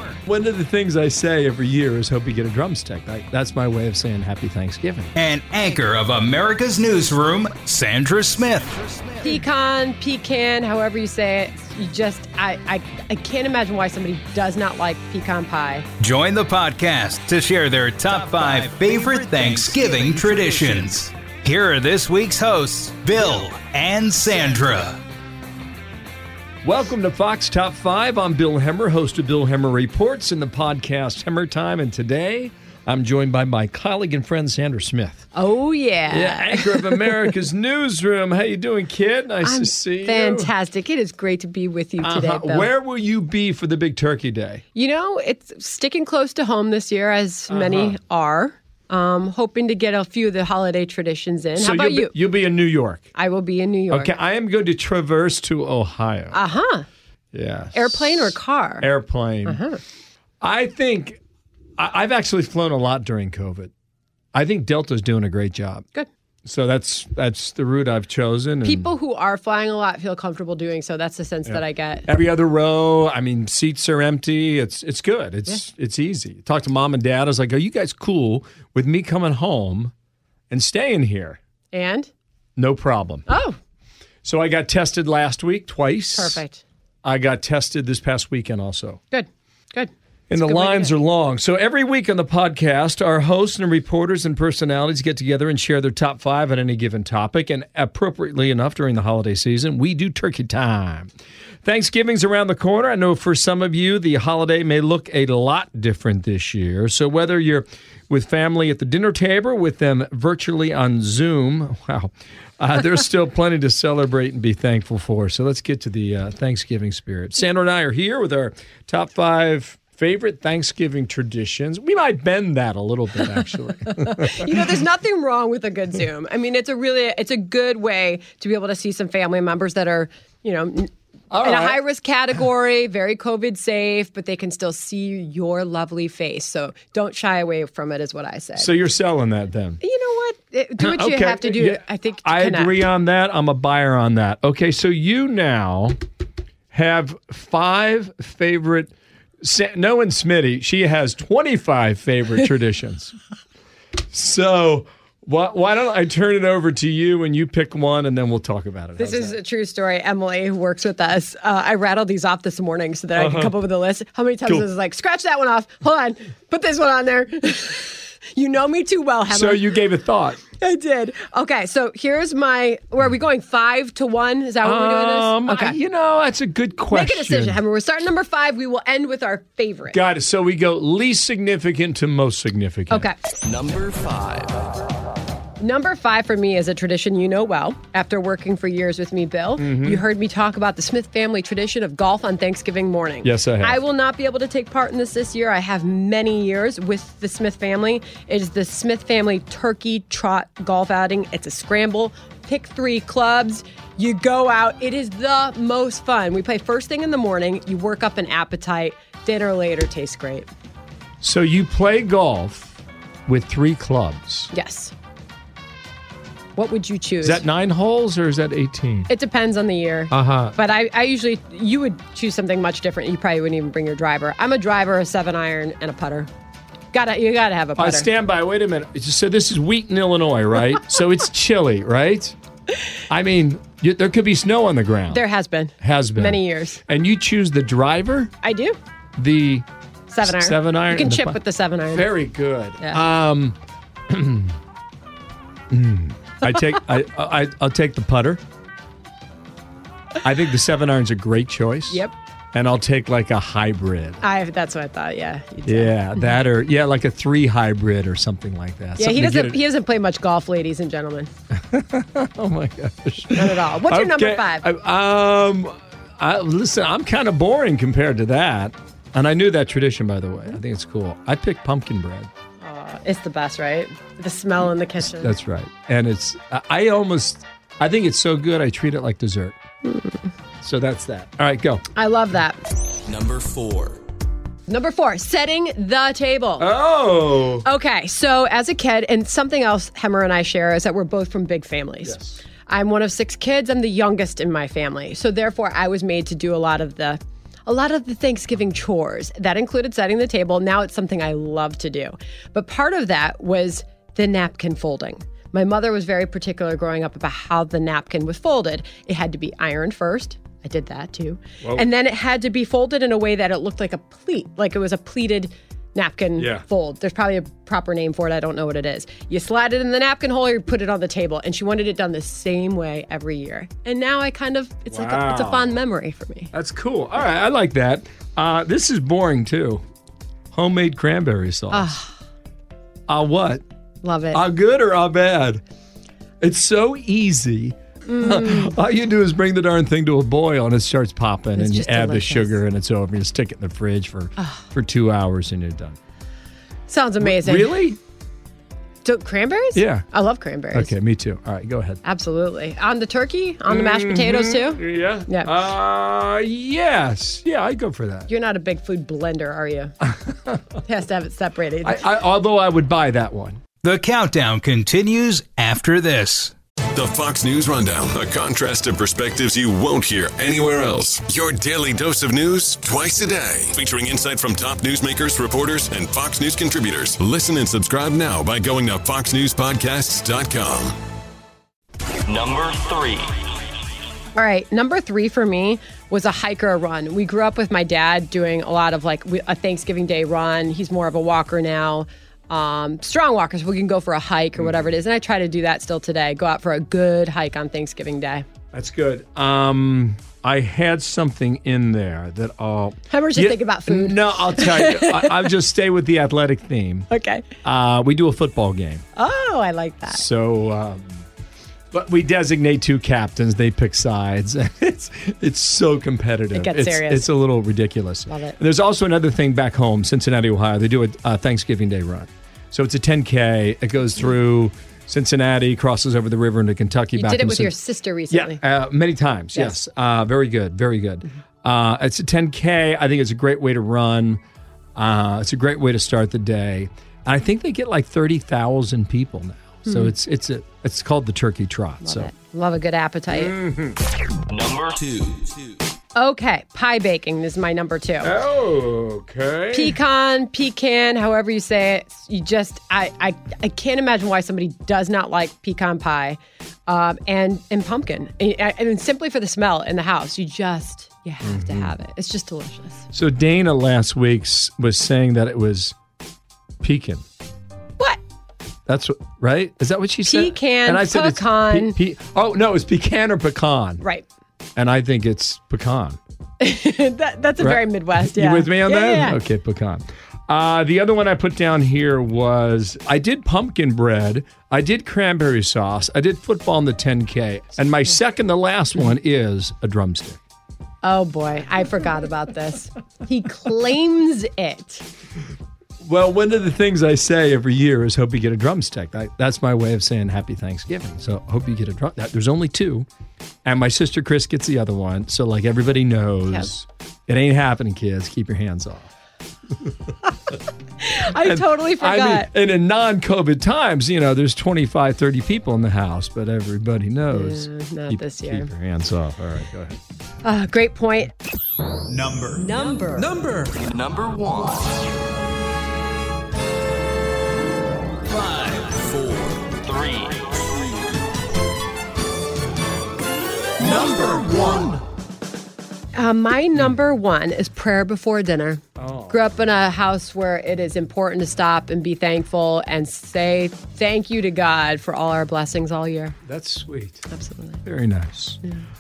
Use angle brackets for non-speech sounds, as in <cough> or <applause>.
One of the things I say every year is hope you get a drumstick. Like, that's my way of saying happy Thanksgiving. And anchor of America's Newsroom, Sandra Smith. pecan, pecan, however you say it. You just, I, I, I can't imagine why somebody does not like pecan pie. Join the podcast to share their top five favorite Thanksgiving traditions. Here are this week's hosts, Bill and Sandra. Welcome to Fox Top 5. I'm Bill Hemmer, host of Bill Hemmer Reports and the podcast Hemmer Time. And today I'm joined by my colleague and friend, Sandra Smith. Oh yeah. Yeah, anchor of America's <laughs> Newsroom. How you doing, kid? Nice I'm to see you. fantastic. It is great to be with you today, Uh-huh. Bill. Where will you be for the big turkey day? You know, it's sticking close to home this year, as Uh-huh. many are. Um, hoping to get a few of the holiday traditions in. How about you'll be, you? You'll be in New York. I will be in New York. Okay, I am going to traverse to Ohio. Uh huh. yeah. Airplane or car? airplane. I think I, I've actually flown a lot during COVID. I think Delta's doing a great job. Good. So that's that's the route I've chosen. and People who are flying a lot feel comfortable doing so. That's the sense that I get. every other row, I mean, seats are empty. It's it's good. It's it's easy. Talk to mom and dad. I was like, are you guys cool with me coming home and staying here? And No problem. oh, So I got tested last week twice. perfect. I got tested this past weekend also. Good. Good. And the a good way to lines do are long. So every week on the podcast, our hosts and reporters and personalities get together and share their top five on any given topic. And appropriately enough, during the holiday season, we do turkey time. Thanksgiving's around the corner. I know for some of you, the holiday may look a lot different this year. So whether you're with family at the dinner table, with them virtually on Zoom, <laughs> wow, uh, <laughs> there's still plenty to celebrate and be thankful for. So let's get to the uh, Thanksgiving spirit. Sandra and I are here with our top five favorite Thanksgiving traditions. We might bend that a little bit, <laughs> actually. you know there's nothing wrong with a good zoom i mean it's a really it's a good way to be able to see some family members that are you know n- in a right. high risk category very covid safe but they can still see your lovely face so don't shy away from it is what i say so you're selling that then. you know what Eh, do what you have to do yeah. i think to I connect. agree on that. I'm a buyer on that. Okay, so you now have five favorite. Sa- No and Smitty, she has 25 favorite <laughs> traditions. So why, why don't I turn it over to you and you pick one and then we'll talk about it. this is a true story. Emily, who works with us, uh, I rattled these off this morning so that I could come up with a list. How many times Uh-huh. Cool. was it like, scratch that one off, hold on, put this one on there? <laughs> you know me too well, Heather. so you gave it thought. I did. Okay, so here's my. Where are we going? Five to one? Is that Um, what we're doing? This? I- Okay. you know, that's a good question. Make a decision. I mean, we're starting number five. We will end with our favorite. Got it. So we go least significant to most significant. Okay. Number five. Number five for me is a tradition you know well. After working for years with me, Bill, Mm-hmm. you heard me talk about the Smith family tradition of golf on Thanksgiving morning. Yes, I have. I will not be able to take part in this this year. I have many years with the Smith family. It is the Smith family turkey trot golf outing. It's a scramble. Pick three clubs. You go out. It is the most fun. We play first thing in the morning. You work up an appetite. Dinner later tastes great. So you play golf with three clubs. Yes. What would you choose? Is that nine holes or is that 18? It depends on the year. Uh huh. But I, I usually, you would choose something much different. You probably wouldn't even bring your driver. I'm a driver, a seven iron, and a putter. Gotta, you gotta have a I putter. stand by. Wait a minute. It's just- So this is Wheaton, Illinois, <laughs> right? so it's chilly, right? I mean, you, there could be snow on the ground. there has been. has been Many years. And you choose the driver, I do. the Seven iron. Seven iron You can and the chip putt- with the seven iron. very good. Yeah. Um, <clears throat> mm. I take I, I I'll take the putter. I think the seven iron's a great choice. Yep. And I'll take like a hybrid. I, that's what I thought. Yeah. you did. Yeah, that or yeah, like a three hybrid or something like that. Mm-hmm. Yeah, Something he to doesn't. get He it- doesn't play much golf, ladies and gentlemen. oh my gosh. Not at all. <laughs> What's your number Okay, five? I- um, I, listen, I'm kind of boring compared to that, and I knew that tradition by the way. I think it's cool. I picked pumpkin bread. it's the best, right? The smell in the kitchen. That's right, and it's I, I almost I think it's so good I treat it like dessert. Hmm. so that's that. All right, go. I love that. Number four. Number four, setting the table. Oh. Okay, so as a kid, and something else Hemmer and I share is that we're both from big families. Yes. I'm one of six kids. I'm the youngest in my family, so therefore I was made to do a lot of the, a lot of the Thanksgiving chores. That included setting the table. Now it's something I love to do, but part of that was the napkin folding. My mother was very particular growing up about how the napkin was folded. It had to be ironed first. I did that too, and then it had to be folded in a way that it looked like a pleat, like it was a pleated napkin Yeah. fold. There's probably a proper name for it. I don't know what it is. You slide it in the napkin hole, you put it on the table. And she wanted it done the same way every year. And now I kind of, it's like a, it's a Wow. fond memory for me. That's cool. All right, I like that. Uh, this is boring too. Homemade cranberry sauce. Ah, what? Love it. Ah, good or ah bad? It's so easy. <laughs> All you do is bring the darn thing to a boil and it starts popping, Mm. It's and you just add delicious. Ah. the sugar and it's over. You stick it in the fridge for for two hours and you're done. Sounds amazing. Really? So, cranberries? Yeah. I love cranberries. Okay, me too. All right, go ahead. Absolutely. On the turkey, on the Mm-hmm. mashed potatoes too. Yeah. Yeah. Uh, yes. Yeah, I go for that. You're not a big food blender, are you? <laughs> Has to have it separated. I, I, although I would buy that one. The countdown continues after this. The Fox News Rundown, a contrast of perspectives you won't hear anywhere else. Your daily dose of news twice a day, featuring insight from top newsmakers, reporters, and Fox News contributors. Listen and subscribe now by going to foxnewspodcasts.com. Number three. All right, number three for me was a hike or a run. We grew up with my dad doing a lot of like we- a Thanksgiving Day run. He's more of a walker now, um, strong walker, so we can go for a hike or whatever it is. And I try to do that still today. Go out for a good hike on Thanksgiving Day. That's good. Um, I had something in there that I'll. How much you think about food? No, I'll tell you. I, I'll just stay with the athletic theme. Okay. Uh, we do a football game, Oh, I like that. so. Um, but we designate two captains. They pick sides. <laughs> It's it's so competitive. It gets it's, serious. it's a little ridiculous. Love it. There's also another thing back home, Cincinnati, Ohio. They do a uh, Thanksgiving Day run, so it's a 10k. It goes through Cincinnati, crosses over the river into Kentucky. You back did it in with Cin- your sister recently. yeah, uh, many times. Yes. Mm-hmm. Yes. Uh, very good. Very good. Uh, it's a 10K. I think it's a great way to run. Uh, it's a great way to start the day. And I think they get like 30,000 people now. So it's it's a it's called the Turkey Trot. so Hmm. Love a good appetite. Number two. Okay, pie baking is my number two. okay. pecan, pecan, however you say it. You just, I, I, I can't imagine why somebody does not like pecan pie, um, and and pumpkin. And, I mean, simply for the smell in the house, you just you have Mm-hmm. to have it. It's just delicious. So Dana last week's was saying that it was pecan. What? That's what, right? Is that what she said? Pecan, And I said it's pecan. Pe- pe- oh no, it's pecan or pecan. Right. <laughs> And I think it's pecan. that, that's a Right. very Midwest. You Yeah. with me on Yeah, that? yeah, yeah. Okay, pecan. Uh, the other one I put down here was I did pumpkin bread, I did cranberry sauce, I did football in the 10K, and my second to last one is a drumstick. Oh boy, I forgot about this. He claims it. Well, one of the things I say every year is hope you get a drumstick. I, that's my way of saying happy Thanksgiving. So hope you get a drum. that- There's only two, and my sister Chris gets the other one. So like everybody knows, Yes. it ain't happening, kids. Keep your hands off. I totally forgot. I mean, and in non-COVID times, you know, there's 25, 30 people in the house, but everybody knows. Yeah, not keep, this year. Keep your hands off. All right, go ahead. Uh, great point. Number. Number. Number. Number one. Five, four, three. Number one. Uh, my number one is prayer before dinner. Grew up in a house where it is important to stop and be thankful and say thank you to God for all our blessings all year. That's sweet. Absolutely. Very nice.